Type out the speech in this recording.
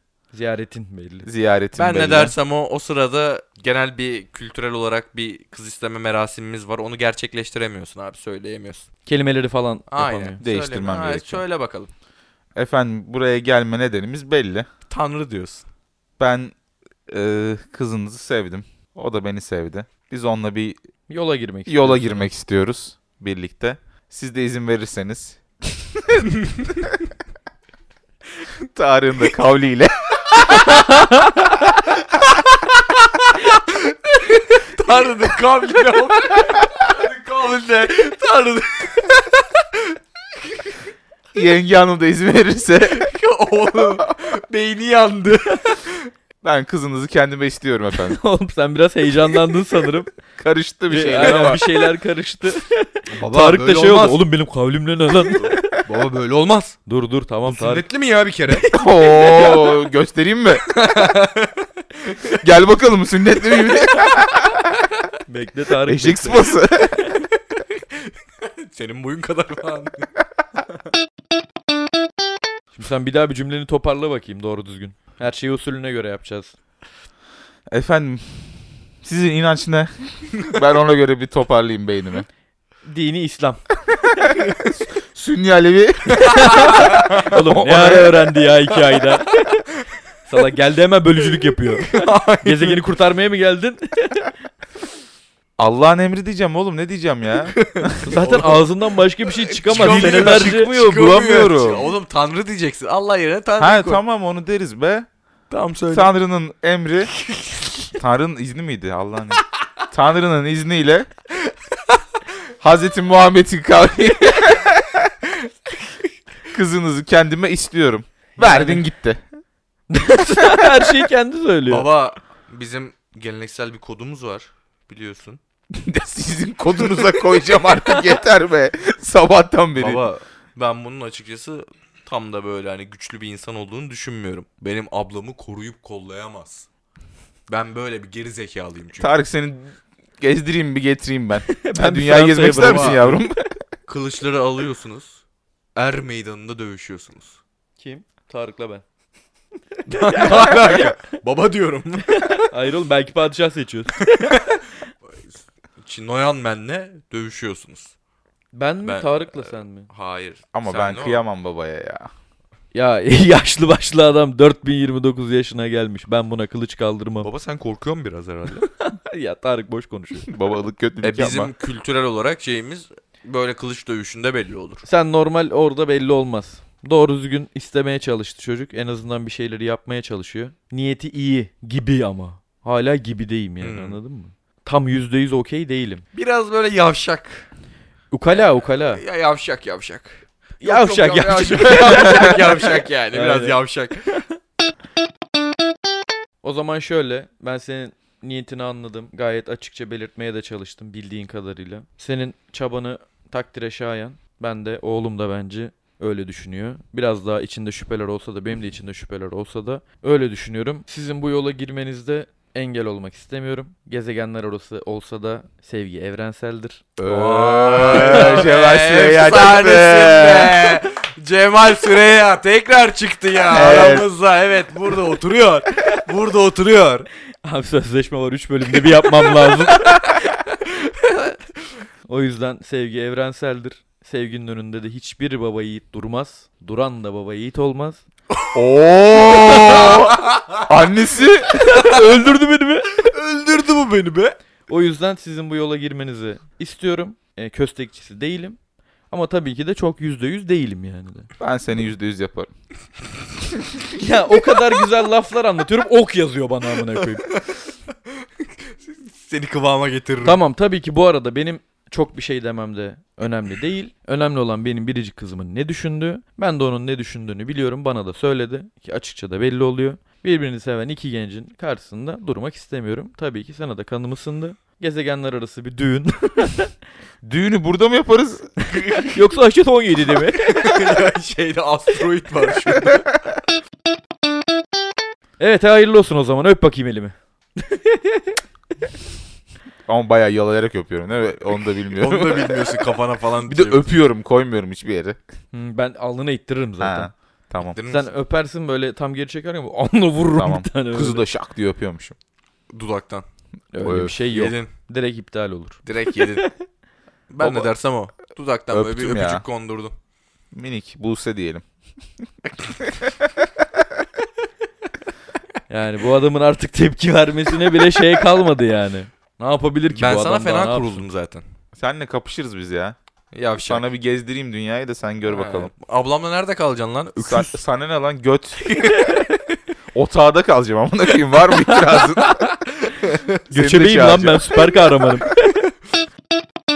Ziyaretin belli. Ziyaretim ben belli. ne dersem o o sırada genel bir kültürel olarak bir kız isteme merasimimiz var. Onu gerçekleştiremiyorsun abi söyleyemiyorsun. Kelimeleri falan yapamıyor. Aynen. Değiştirmem Söyleme. Ha, gerekiyor. Şöyle bakalım. Efendim buraya gelme nedenimiz belli. Tanrı diyorsun. Ben e, kızınızı sevdim. O da beni sevdi. Biz onunla bir Yola girmek yola istiyorum. girmek istiyoruz birlikte. Siz de izin verirseniz. Tarık'ın da kavliyle. Tanrı'nın kavliyle ol. Tanrı'nın kavliyle. Tanrı'nın Yenge hanım da izin verirse oğlum. Beyni yandı. ben kızınızı kendime istiyorum efendim. Oğlum sen biraz heyecanlandın sanırım. Karıştı bir Ee, şeyler aynen, ama. bir şeyler karıştı. Baba, Tarık da şey oldu. Oğlum benim kavlimle ne lan? Baba böyle olmaz. dur dur tamam Tarık. Sünnetli mi ya bir kere? Oo, göstereyim mi? Gel bakalım sünnetli miyim? Bekle Tarık. Eşek bekle. sıpası. Senin boyun kadar falan. Şimdi sen bir daha bir cümleni toparla bakayım doğru düzgün. Her şeyi usulüne göre yapacağız. Efendim sizin inanç ne? ben ona göre bir toparlayayım beynimi. Dini İslam. Sünni Alevi. Oğlum ne ara öğrendi ya iki ayda. Sana geldi hemen bölücülük yapıyor. Gezegeni kurtarmaya mı geldin? Allah'ın emri diyeceğim oğlum ne diyeceğim ya? Zaten ağzından başka bir şey çıkamaz. Çıkamıyor, Senelerce çıkmıyor. bulamıyorum. Oğlum tanrı diyeceksin. Allah yerine tanrı ha koy. tamam onu deriz be. Tamam söyle. Tanrı'nın emri. Tanrı'nın izni miydi? Allah'ın emri. Tanrı'nın izniyle Hazreti Muhammed'in kavli. Kızınızı kendime istiyorum. Verdin gitti. Her şeyi kendi söylüyor. Baba bizim geleneksel bir kodumuz var biliyorsun. Sizin kodunuza koyacağım artık yeter be. Sabahtan beri. Baba ben bunun açıkçası tam da böyle hani güçlü bir insan olduğunu düşünmüyorum. Benim ablamı koruyup kollayamaz. Ben böyle bir geri zekalıyım çünkü. Tarık seni gezdireyim bir getireyim ben. Ben ben bir dünyayı gezmek Fransa'ya ister misin bırak- yavrum? Kılıçları alıyorsunuz. Er meydanında dövüşüyorsunuz. Kim? Tarık'la ben. Ne alaka? Baba diyorum. Hayır oğlum belki padişah seçiyoruz. Noyan Men'le dövüşüyorsunuz. Ben mi Ben- Tarık'la sen mi? Hayır. Ama senle ben o. kıyamam babaya ya. Ya yaşlı başlı adam 4029 yaşına gelmiş. Ben buna kılıç kaldırmam. Baba sen korkuyorsun biraz herhalde. ya Tarık boş konuşuyor. Babalık kötülük E bizim yapma. kültürel olarak şeyimiz böyle kılıç dövüşünde belli olur. Sen normal orada belli olmaz. Doğru düzgün istemeye çalıştı çocuk. En azından bir şeyleri yapmaya çalışıyor. Niyeti iyi gibi ama. Hala gibi deyim yani Hı. anladın mı? Tam %100 okey değilim. Biraz böyle yavşak. Ukala ukala. Ya yavşak yavşak. yav- Yavşak, yavşak. yavşak yavşak yani biraz Aynen. yavşak. O zaman şöyle ben senin niyetini anladım. Gayet açıkça belirtmeye de çalıştım bildiğin kadarıyla. Senin çabanı takdire şayan. Ben de oğlum da bence öyle düşünüyor. Biraz daha içinde şüpheler olsa da benim de içinde şüpheler olsa da öyle düşünüyorum. Sizin bu yola girmenizde engel olmak istemiyorum. Gezegenler arası olsa da sevgi evrenseldir. Ooo, Cemal Süreyya Efsanesin çıktı. be. Cemal Süreya tekrar çıktı ya Evet. aramızda. Evet burada oturuyor. Burada oturuyor. Abi sözleşme var 3 bölümde bir yapmam lazım. o yüzden sevgi evrenseldir. Sevginin önünde de hiçbir baba yiğit durmaz. Duran da baba yiğit olmaz. Oo! Annesi Öldürdü beni be. Öldürdü bu beni be. O yüzden sizin bu yola girmenizi istiyorum. E, köstekçisi değilim. Ama tabii ki de çok %100 değilim yani de. ben seni %100 yaparım. Ya o kadar güzel laflar anlatıyorum. Ok yazıyor bana amına koyayım. Seni kıvama getiririm. Tamam tabii ki bu arada benim çok bir şey demem de önemli değil. Önemli olan benim biricik kızımın ne düşündüğü. Ben de onun ne düşündüğünü biliyorum. Bana da söyledi ki açıkça da belli oluyor. Birbirini seven iki gencin karşısında durmak istemiyorum. Tabii ki sana da kanım ısındı. Gezegenler arası bir düğün. Düğünü burada mı yaparız? Yoksa aşet 17 değil mi? Şeyde asteroid var şu. Evet hayırlı olsun o zaman. Öp bakayım elimi. Ama bayağı yalayarak öpüyorum değil mi? Onu da bilmiyorum. Onu da bilmiyorsun kafana falan. bir de öpüyorum koymuyorum hiçbir yere. Hmm, ben alnına ittiririm zaten. Ha, tamam. Sen öpersin böyle tam geri çeker ya bu alnına vururum Tamam. bir tane. Kızı böyle. da şak diye öpüyormuşum. dudaktan. Öyle bir Öf. şey yok. Yedin. Direkt iptal olur. Direkt yedin. ben ne Baba- dersem o. Dudaktan böyle bir Öptüm ya. öpücük kondurdum. Minik Buse diyelim. Yani bu adamın artık tepki vermesine bile şey kalmadı yani. Ne yapabilir ki Ben bu sana adam? daha ne fena yapsın? kuruldum zaten. Senle kapışırız biz ya. Yavşak. Sana bir gezdireyim dünyayı da sen gör Ee, Ha, bakalım. Ablamla nerede kalacaksın lan? Sen, sana ne lan göt? Otağda kalacağım amına koyayım var mı itirazın? Seni de Göçebeyim lan ben çağıracağım. süper kahramanım.